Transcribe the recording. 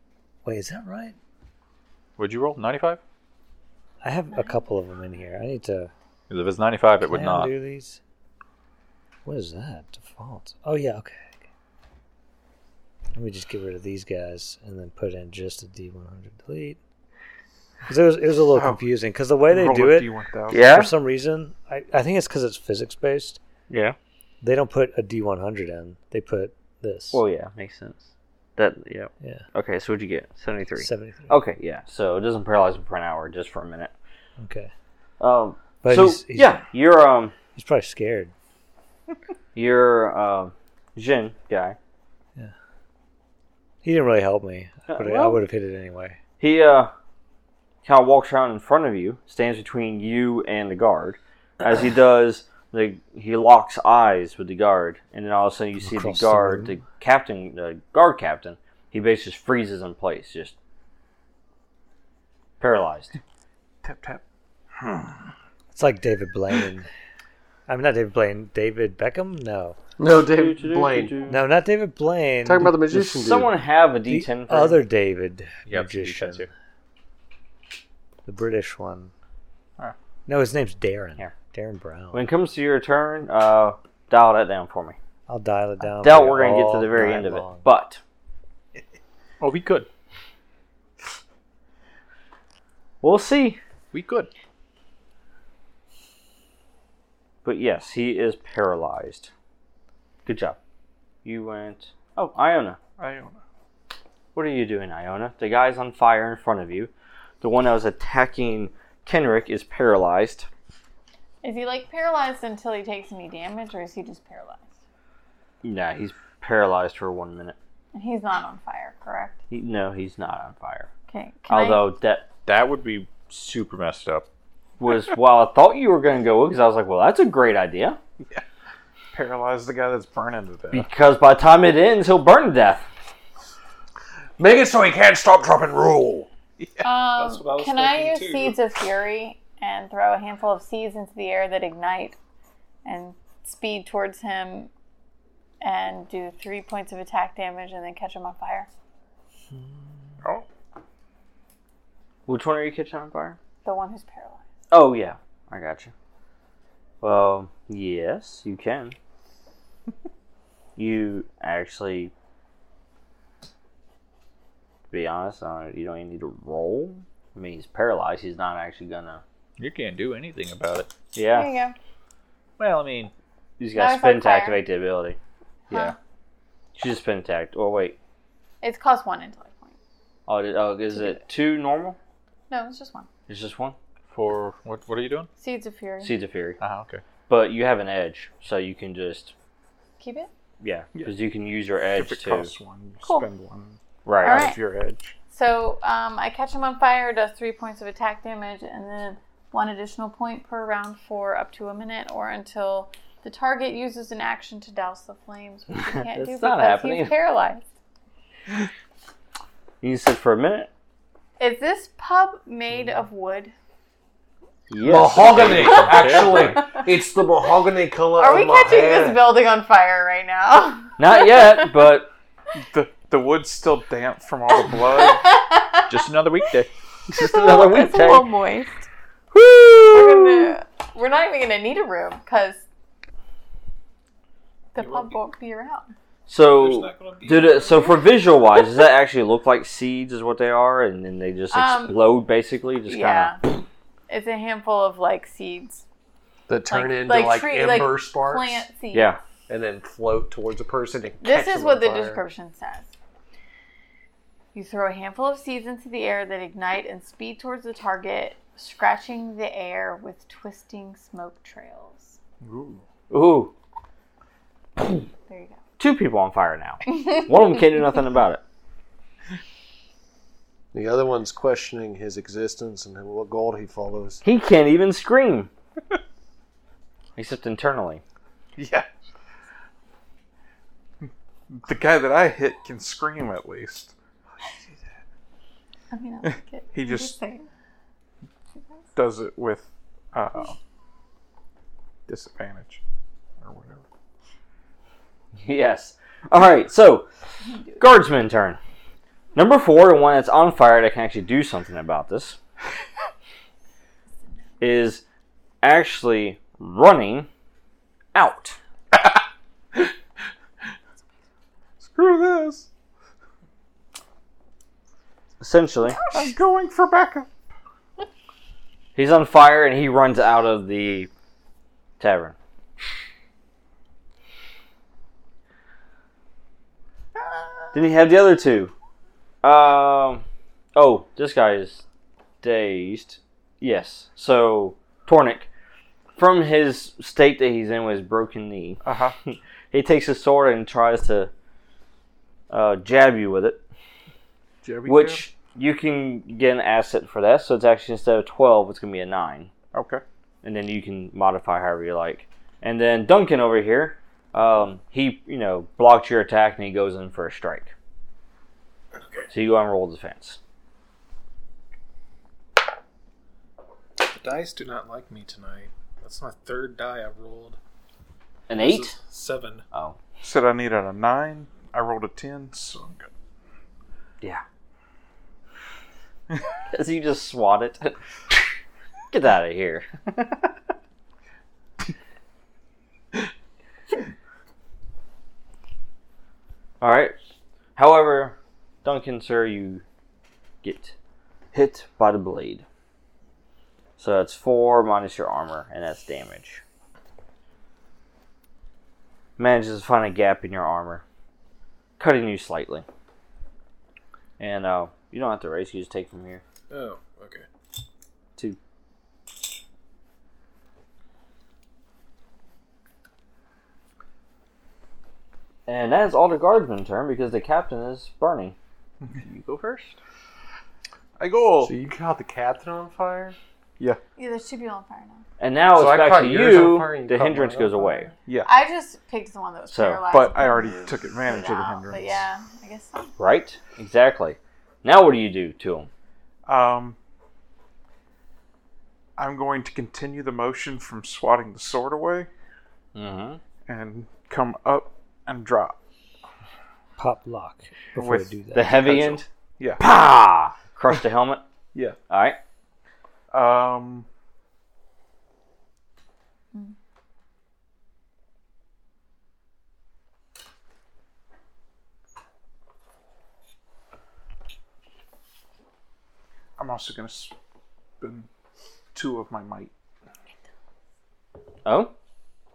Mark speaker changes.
Speaker 1: Wait, is that right?
Speaker 2: Would you roll ninety five?
Speaker 1: I have a couple of them in here. I need to
Speaker 2: If it's ninety five, it
Speaker 1: can
Speaker 2: would
Speaker 1: I
Speaker 2: not.
Speaker 1: undo these. What is that default? Oh yeah, okay. okay. Let me just get rid of these guys and then put in just a D one hundred delete. 'Cause it was it was a little
Speaker 3: Oh.
Speaker 1: confusing because the way they do it
Speaker 3: D1000.
Speaker 1: for some reason I, I think it's because it's physics based.
Speaker 4: Yeah.
Speaker 1: They don't put a D one hundred in. They put this.
Speaker 4: Well, yeah, makes sense. That yeah.
Speaker 1: yeah,
Speaker 4: Okay, so what'd you get? Seventy three.
Speaker 1: seventy three.
Speaker 4: Okay, yeah. So it doesn't paralyze him for an hour, just for a minute.
Speaker 1: Okay.
Speaker 4: Um.
Speaker 1: But
Speaker 4: so
Speaker 1: he's- he's-
Speaker 4: yeah, you're um.
Speaker 1: He's probably scared.
Speaker 4: your uh, Jin guy.
Speaker 1: He didn't really help me. I
Speaker 4: Uh,
Speaker 1: would've- I
Speaker 4: well-
Speaker 1: would have hit it anyway.
Speaker 4: He uh, kind of walks around in front of you, stands between you and the guard. As he does, the he locks eyes with the guard, and then all of a sudden you see the
Speaker 1: Across the
Speaker 4: guard,
Speaker 1: room.
Speaker 4: the, captain, the guard captain. He basically just freezes in place, just paralyzed.
Speaker 3: Tap, tap.
Speaker 1: It's like David Blaine. I mean, not David Blaine. David Beckham? No.
Speaker 5: no, David Blaine.
Speaker 1: No, not David Blaine.
Speaker 5: Talking about the
Speaker 4: Does
Speaker 5: magician dude.
Speaker 4: someone have a
Speaker 1: the
Speaker 4: D10 for him?
Speaker 1: other David
Speaker 2: Yeah,
Speaker 1: magician.
Speaker 2: D10 too.
Speaker 1: The British one.
Speaker 2: Huh.
Speaker 1: No, his name's Darren.
Speaker 4: Here.
Speaker 1: Darren Brown.
Speaker 4: When it comes to your turn, uh, dial that down for me.
Speaker 1: I'll dial it down.
Speaker 4: Doubt
Speaker 1: for you
Speaker 4: we're gonna get
Speaker 1: all
Speaker 4: to the very
Speaker 1: night
Speaker 4: end of it,
Speaker 1: long.
Speaker 4: but
Speaker 2: Oh, we could.
Speaker 4: we'll see.
Speaker 2: We could.
Speaker 4: But yes, he is paralyzed. Good job. You went. Oh, Iona.
Speaker 3: I don't know.
Speaker 4: What are you doing, Iona? The guy's on fire in front of you. The one that was attacking Kenrick is paralyzed.
Speaker 6: Is he like paralyzed until he takes any damage, or is he just paralyzed?
Speaker 4: Nah, he's paralyzed for one minute.
Speaker 6: And he's not on fire, correct?
Speaker 4: He, no, he's not on fire.
Speaker 6: Okay. Can I,
Speaker 4: Although that
Speaker 2: That would be super messed up.
Speaker 4: was while I thought you were going to go because I was like, well, that's a great idea.
Speaker 3: Paralyze the guy that's burning to death.
Speaker 4: Because by the time it ends, he'll burn to death.
Speaker 5: Make it so he can't stop, drop, and roll.
Speaker 6: um,
Speaker 7: That's what I was
Speaker 6: can I
Speaker 7: thinking,
Speaker 6: use
Speaker 7: too.
Speaker 6: seeds of fury and throw a handful of seeds into the air that ignite and speed towards him and do three points of attack damage and then catch him on fire?
Speaker 3: Oh,
Speaker 4: Which one are you catching on fire?
Speaker 6: The one who's paralyzed.
Speaker 4: Oh, yeah. I got you. Well, yes, you can. you actually, to be honest, uh, you don't even need to roll. I mean, he's paralyzed. He's not actually gonna.
Speaker 2: You can't do anything about it.
Speaker 4: Yeah,
Speaker 6: There you go.
Speaker 2: Well, I mean,
Speaker 4: he's
Speaker 6: Now
Speaker 4: got
Speaker 6: he's on
Speaker 4: spin to
Speaker 6: fire.
Speaker 4: activate the ability.
Speaker 2: yeah.
Speaker 4: She's spin attacked. Oh wait,
Speaker 6: It's cost one intellect point.
Speaker 4: oh, did, oh is it two normal?
Speaker 6: No, it's just one.
Speaker 4: It's just one.
Speaker 2: For what? What are you doing?
Speaker 6: Seeds of fury.
Speaker 4: Seeds of Fury,
Speaker 2: Ah, okay.
Speaker 4: but you have an edge, so you can just
Speaker 6: Keep it.
Speaker 4: yeah, because you can use your edge
Speaker 3: if it
Speaker 4: to
Speaker 3: costs one, you
Speaker 6: Cool.
Speaker 3: spend one
Speaker 4: right.
Speaker 6: All
Speaker 3: out
Speaker 6: right.
Speaker 3: of your edge.
Speaker 6: So um, I catch him on fire, does three points of attack damage, and then one additional point per round for up to a minute or until the target uses an action to douse the flames, which he can't do
Speaker 4: That's
Speaker 6: because
Speaker 4: not happening.
Speaker 6: he's paralyzed.
Speaker 4: You sit for a minute.
Speaker 6: Is this pub made of wood?
Speaker 4: Yes.
Speaker 5: Mahogany, actually. it's the mahogany color.
Speaker 6: Are we
Speaker 5: of my
Speaker 6: catching
Speaker 5: hair.
Speaker 6: this building on fire right now?
Speaker 4: Not yet, but
Speaker 3: The, the wood's still damp from all the blood.
Speaker 2: Just another weekday.
Speaker 4: just another
Speaker 6: it's a
Speaker 4: weekday.
Speaker 6: little moist.
Speaker 4: Woo!
Speaker 6: We're gonna We're not even gonna need a room because the
Speaker 7: You
Speaker 6: pub
Speaker 7: won't
Speaker 6: won't be around.
Speaker 7: There's
Speaker 4: So,
Speaker 7: not gonna be-
Speaker 4: did it, so for visual wise, does that actually look like seeds? Is what they are, and then they just
Speaker 6: Um,
Speaker 4: explode, basically, just
Speaker 6: yeah,
Speaker 4: kind
Speaker 6: it's a handful of like seeds,
Speaker 5: that turn
Speaker 6: Like-
Speaker 5: into
Speaker 6: like
Speaker 5: like,
Speaker 6: tree- like
Speaker 5: ember sparks
Speaker 6: plant
Speaker 4: of
Speaker 6: seeds.
Speaker 4: yeah.
Speaker 5: and then float towards a person. And
Speaker 6: This
Speaker 5: catch
Speaker 6: is
Speaker 5: them
Speaker 6: what
Speaker 5: on
Speaker 6: the
Speaker 5: fire.
Speaker 6: description says. You throw a handful of seeds into the air that ignite and speed towards the target, scratching the air with twisting smoke trails.
Speaker 4: Ooh,
Speaker 6: There you go.
Speaker 4: two people on fire now. One of them can't do nothing about it.
Speaker 5: The other one's questioning his existence and what gold he follows.
Speaker 4: He can't even scream, except internally.
Speaker 3: Yeah. The guy that I hit can scream at least.
Speaker 6: I mean, I like it.
Speaker 3: He
Speaker 6: I'm
Speaker 3: just
Speaker 6: saying.
Speaker 3: does it with uh, disadvantage or whatever.
Speaker 4: Yes. All right. So, guardsman turn. Number four, the one that's on fire that can actually do something about this, is actually running out.
Speaker 3: Screw this!
Speaker 4: Essentially,
Speaker 3: I'm going for backup.
Speaker 4: he's on fire and he runs out of the tavern. Then you have the other two. Um. Oh, this guy is dazed. Yes. So Tornik, from his state that he's in with his broken knee,
Speaker 3: Uh huh.
Speaker 4: he takes his sword and tries to uh, jab you with it, which you can get an asset for that. So it's actually instead of twelve, it's gonna be a nine,
Speaker 3: Okay.
Speaker 4: and then you can modify however you like. And then Duncan over here, um, he you know blocked your attack and he goes in for a strike. So you go and roll defense.
Speaker 7: The dice do not like me tonight. That's my third die I've rolled.
Speaker 4: An
Speaker 7: This
Speaker 4: eight.
Speaker 7: is Seven.
Speaker 4: Oh,
Speaker 3: Said I needed a nine. I rolled a ten, so I'm good.
Speaker 4: yeah. As you just swat it. Get out of here. All right. However, Duncan, sir, you get hit by the blade. So that's four minus your armor, and that's damage. Manages to find a gap in your armor, cutting you slightly. And uh, you don't have to race, you just take from here.
Speaker 7: Oh, okay.
Speaker 4: Two. And that is all the guardsman's turn because the captain is burning.
Speaker 3: You go first. I go.
Speaker 5: So you caught the captain on fire?
Speaker 6: Yeah, this should be on fire now.
Speaker 4: And now
Speaker 5: So
Speaker 4: it's
Speaker 5: I
Speaker 4: back
Speaker 5: caught
Speaker 4: to
Speaker 5: yours
Speaker 4: you.
Speaker 5: on fire and you
Speaker 4: the
Speaker 5: caught
Speaker 4: hindrance
Speaker 5: mine on
Speaker 4: goes away.
Speaker 5: fire?
Speaker 3: yeah,
Speaker 6: I just picked the one that was
Speaker 4: So,
Speaker 6: paralyzed.
Speaker 3: but
Speaker 6: and
Speaker 3: I already
Speaker 6: put
Speaker 3: took
Speaker 6: it
Speaker 3: advantage of the
Speaker 6: out.
Speaker 3: hindrance.
Speaker 6: But yeah, I guess so.
Speaker 4: Right? Exactly. Now what do you do to him?
Speaker 3: Um, I'm going to continue the motion from swatting the sword away
Speaker 4: Mm-hmm.
Speaker 3: and come up and drop.
Speaker 1: Pop lock before
Speaker 3: With
Speaker 1: I do that.
Speaker 4: The heavy
Speaker 3: Potential.
Speaker 4: end?
Speaker 3: Yeah.
Speaker 4: Pah! Crush the helmet.
Speaker 3: Yeah.
Speaker 4: All right.
Speaker 3: Um. I'm also gonna spin two of my might
Speaker 4: Oh,